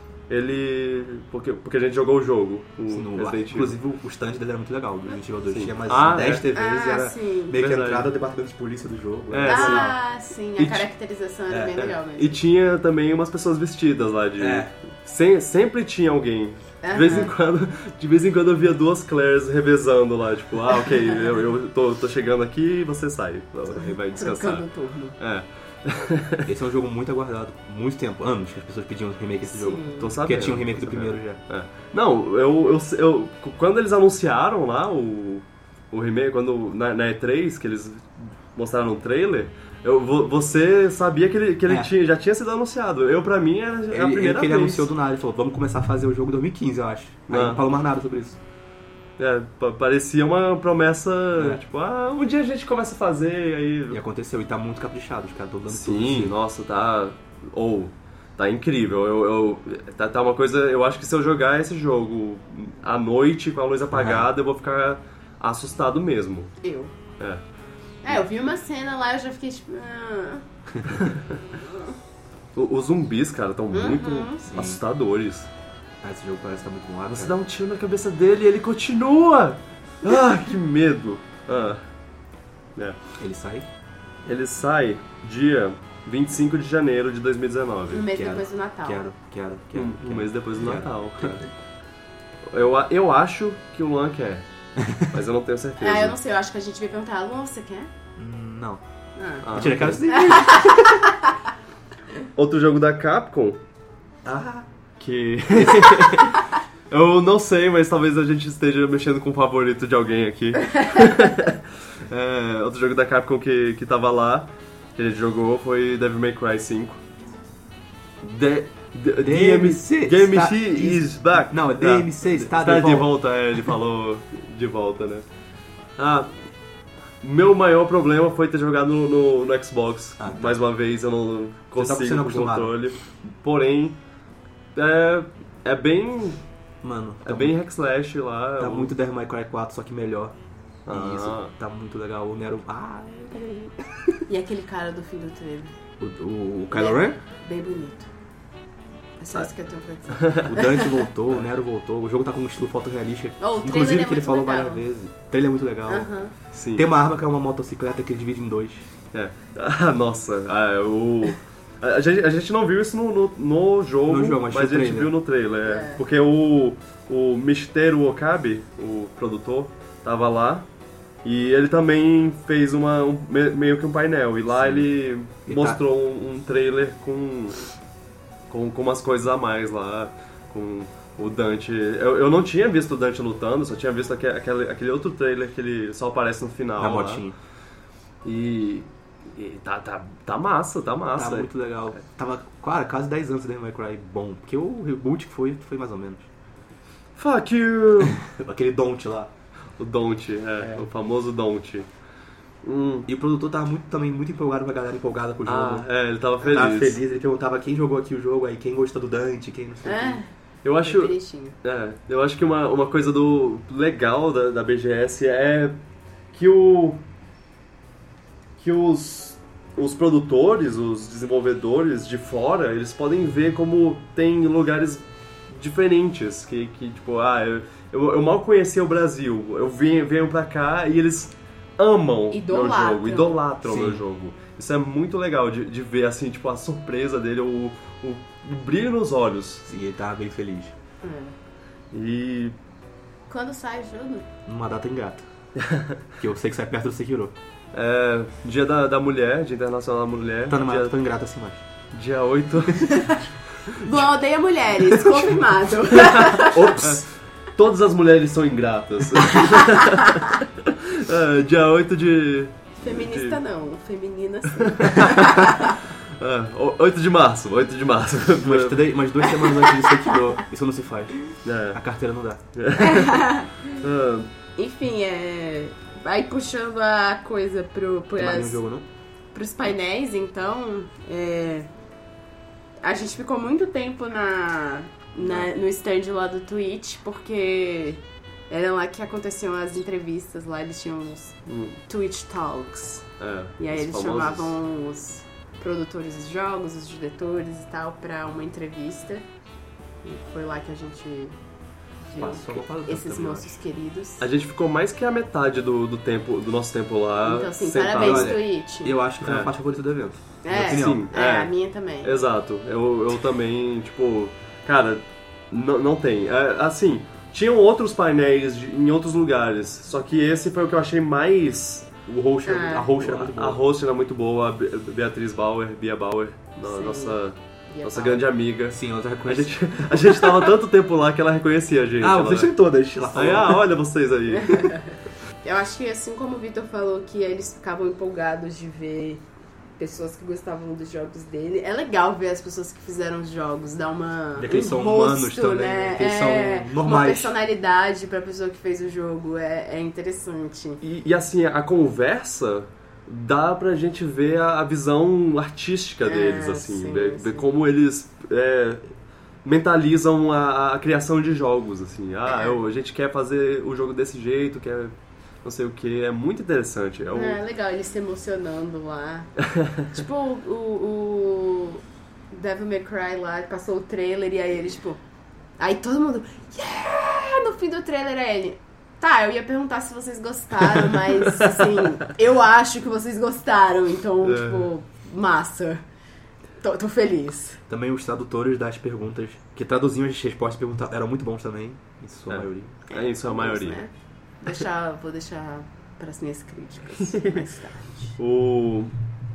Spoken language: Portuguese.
Ele. Porque, porque a gente jogou o jogo. O Sim, no- Resident Evil. inclusive o stand dele era muito legal, do Resident Evil 2. Sim. Tinha mais Ah, 10 é. TVs e Ah, era sim. meio que a Verdade. entrada do departamento de polícia do jogo. É, assim, Ah, sim, E ti- a caracterização era É, bem é. legal E mesmo. tinha também umas pessoas vestidas lá de. É. Sem- sempre tinha alguém. De vez, em Aham. quando, de vez em quando eu via duas Claires revezando lá, tipo, ah, ok, eu, eu tô, tô chegando aqui e você sai. Aí vai descansar. Uhum. Trocando o turno. É, Esse é um jogo muito aguardado, muito tempo, anos que as pessoas pediam remake desse Sim. jogo. tô sabendo. Porque tinha um remake tô do sabendo. primeiro já. É. Não, eu, eu, eu- Quando eles anunciaram lá o, o remake, quando na, na E3, que eles mostraram o trailer, eu, vo- você sabia que ele, que ele É. tinha, já tinha sido anunciado. Eu, pra mim, era Ele, É a ele, primeira que ele vez. anunciou do nada, ele falou, vamos começar a fazer o jogo em 2015, eu acho. Aí Ah. não falou mais nada sobre isso. É, pa- parecia uma promessa, É. tipo, ah, um dia a gente começa a fazer, e E aí... aconteceu, e tá muito caprichado, os caras estão dando tudo. Sim, assim. nossa, tá... Ou... Tá incrível, eu, eu- tá, tá uma coisa. Eu acho que se eu jogar esse jogo à noite com a luz apagada, eu vou ficar assustado mesmo. Eu. É. É, eu vi uma cena lá e eu já fiquei tipo. "Ah, O- Os zumbis, cara, estão muito sim. assustadores. Ah, esse jogo parece que tá muito bom. Ah, Você dá cara. um tiro na cabeça dele e ele continua! Ah, que medo! Ah. É. Ele sai, Ele sai dia 25 de janeiro de 2019. um mês Quero, depois do Tá. Natal. quero, quero, quero. Um, um quero. mês depois do Quero. Natal. Quero. Eu, a- eu acho que o Luan quer, mas eu não tenho certeza. Ah, eu não sei, eu acho que a gente vai perguntar, Luan, você quer? Hum, Não. Ah. Ah. Mentira, cara, sim. Outro jogo da Capcom Ah, que. eu não sei, mas talvez a gente esteja mexendo com o favorito de alguém aqui. É, outro jogo da Capcom que, que tava lá, que a gente jogou, foi Devil May Cry 5. D- D- DMC DMC está- is back. Não, Ah, DMC está de de volta. volta. é, ele falou de volta, né? Ah, meu maior problema foi ter jogado no, no- no Xbox. Ah, tá. Mais uma vez, eu não Você tá consigo sendo com o acostumado. controle. Porém, é, é bem. mano, É bem hack slash lá. um Tá o- muito Devil May Cry 4, só que melhor. Ah. E isso tá muito legal. O Nero. Ah, E aquele cara do filho dele, o, o, o Kylo Ren? bem bonito. É só isso que eu tenho pra dizer. O Dante voltou, o Nero voltou. O jogo tá com um estilo fotorrealista. Oh, o trailer Inclusive, é que ele muito falou legal. várias vezes. O trailer é muito legal. Aham. Sim. Tem uma arma que é uma motocicleta que ele divide em dois. É. Ah, nossa. Ah, o... A gente, a gente não viu isso no, no, no jogo, No jogo, mas mas a no gente trailer. viu no trailer. é. É. Porque o, o Misteru Okabe, o produtor, tava lá. E ele também fez uma, um- me- meio que um painel. E lá Sim. ele E tá- mostrou um, um trailer com, com, com umas coisas a mais lá. Com o Dante. Eu, eu não tinha visto o Dante lutando, só tinha visto aque- aquele, aquele outro trailer que ele só aparece no final. na lá. motinha. E, e tá, tá, tá massa, tá massa. Tá muito legal. Tava, cara, quase 10 anos do Devil May Cry bom. Porque o reboot que foi, foi mais ou menos. Fuck you! Aquele Don't lá. o Don't, é, É. o famoso Don't. Hum. E o produtor tava muito, também muito empolgado, uma galera empolgada com o jogo. Ah, é, ele tava Tava feliz. feliz, ele perguntava quem jogou aqui o jogo, aí quem gostou do Dante, quem não sei o quê. É. Eu Foi acho, bonitinho. É, eu acho que uma, uma coisa do legal da, da BGS é que o que os os produtores, os desenvolvedores de fora, eles podem ver como tem lugares diferentes que, que tipo, ah, eu, eu, eu mal conhecia o Brasil, eu venho, venho pra cá e eles amam Idolatram. meu jogo, idolatram o meu Sim. jogo. Isso é muito legal de, de ver, assim, tipo, a surpresa dele, o, o, o brilho nos olhos. E ele tava bem feliz. É. E Quando sai o jogo? Numa data engata. que eu sei que sai perto do Sekiro. É, dia da, da mulher, dia internacional da mulher. Tá numa data dia, tão ingrata assim mais. dia 8. Luan odeia mulheres, confirmado. Ops! Todas as mulheres são ingratas. É, dia 8 de. Feminista não, feminina sim. é, o- 8 de março, 8 de março. Mas, três- mas duas semanas antes do Sekiro, isso não se faz. É, A carteira não dá. é, Enfim, é. Vai puxando a coisa pro, Tem mais nenhum pras, jogo, não? pros painéis, então. é, a gente ficou muito tempo na, na- no stand lá do Twitch, porque era lá que aconteciam as entrevistas lá, eles tinham uns Twitch Talks. é, E aí os eles famosos- chamavam os produtores dos jogos, os diretores e tal, pra uma entrevista. E foi lá que a gente viu Passou uma parada esses também, eu moços queridos. A gente ficou mais que a metade do, do tempo do nosso tempo lá. Então, assim, sentado. parabéns, olha, Twitch. Eu acho que foi É. a parte favorita do evento. é, minha opinião. Sim, é, é. a minha também. Exato. Eu, eu também, tipo, cara, n- não tem. É, assim, tinham outros painéis de- em outros lugares, só que esse foi o que eu achei mais. O host, era É. muito- a host era muito a, a boa. host era muito boa, a Be- Beatriz Bauer, Bia Bauer, no- Sim. nossa, E a nossa Paula. grande amiga. Sim, ela já A reconhece. gente, a gente tava tanto tempo lá que ela reconhecia a gente. Ah, ela- vocês têm todas. Ela Aí, falou. ah, olha vocês aí. Eu acho que assim como o Vitor falou que eles ficavam empolgados de ver pessoas que gostavam dos jogos dele, é legal ver as pessoas que fizeram os jogos, dar uma E que eles um são rosto, humanos também, né? né? Que eles são É, Uma normais. personalidade pra pessoa que fez o jogo é, é interessante. E, e, assim, a conversa dá pra gente ver a, a visão artística É, deles, assim, sim, ver, sim. ver como eles é, mentalizam a, a criação de jogos, assim. Ah, É. eu- a gente quer fazer o jogo desse jeito, quer não sei o que, é muito interessante. É o- É legal eles se emocionando lá. tipo o, o Devil May Cry lá passou o trailer e aí ele tipo, aí todo mundo yeah! No fim do trailer é ele. Tá, eu ia perguntar se vocês gostaram, mas assim, eu acho que vocês gostaram, então É. tipo massa. Tô, tô feliz. Também os tradutores das perguntas, que traduziam as respostas, perguntavam, eram muito bons também, em sua É. maioria. é isso, a maioria. Né? Deixar, vou deixar para as minhas críticas tá. mais tarde. O.